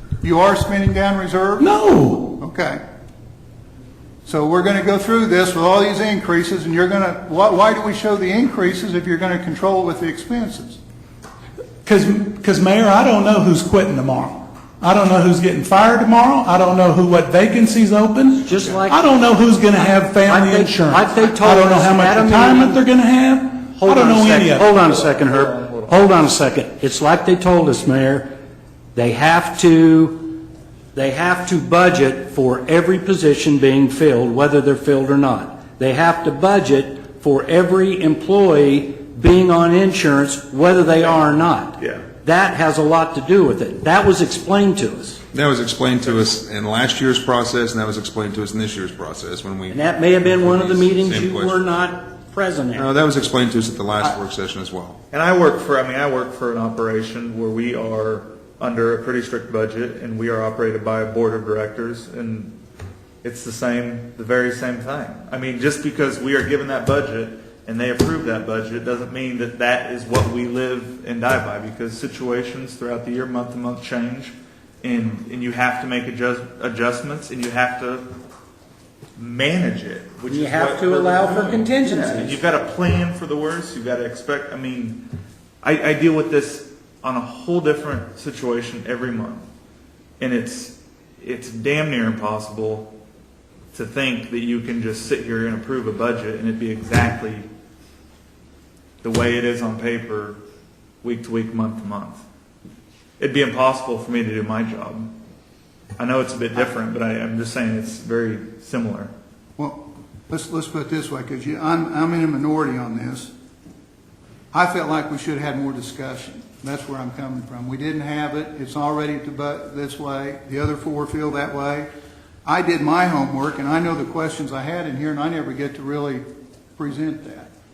you are spending down reserve? No, Okay. So we're going to go through this with all these increases, and you're going to, why, why do we show the increases if you're going to control with the expenses? because, Mayor, I don't know who's quitting tomorrow. I don't know who's getting fired tomorrow. I don't know who, what vacancies open. Just like- I don't know who's going to have Like family they- insurance. like they told I don't know us how much at a retirement meeting- they're going to have. I Hold don't on a know any second, of it. hold on a second, Herb. Hold on a second. It's like they told us, Mayor, they have to, they have to budget for every position being filled, whether they're filled or not. They have to budget for every employee being on insurance, whether they are or not. Yeah. That has a lot to do with it. That was explained to us, That was explained to us in last year's process, and that was explained to us in this year's process when we. and that may have been one of the meetings Same you question. were not present No, at. that was explained to us at the last work session as well. And I work for, I mean, I work for an operation where we are under a pretty strict budget and we are operated by a board of directors and it's the same, the very same thing. I mean, just because we are given that budget and they approve that budget doesn't mean that that is what we live and die by because situations throughout the year, month to month change and, and you have to make adjust, adjustments and you have to manage it, which You is have what to we're allow for doing. contingencies. Yeah, and You've got to plan for the worst. You've got to expect. I mean, I, I deal with this on a whole different situation every month, and it's it's damn near impossible to think that you can just sit here and approve a budget and it be exactly the way it is on paper, week to week, month to month. It'd be impossible for me to do my job. I know it's a bit different, but I, I'm just saying it's very similar. Well, let's, let's put it this way, because you, I'm, I'm in a minority on this. I felt like we should have had more discussion. That's where I'm coming from. We didn't have it. It's already to bu- this way. The other four feel that way. I did my homework, and I know the questions I had in here, and I never get to really present that.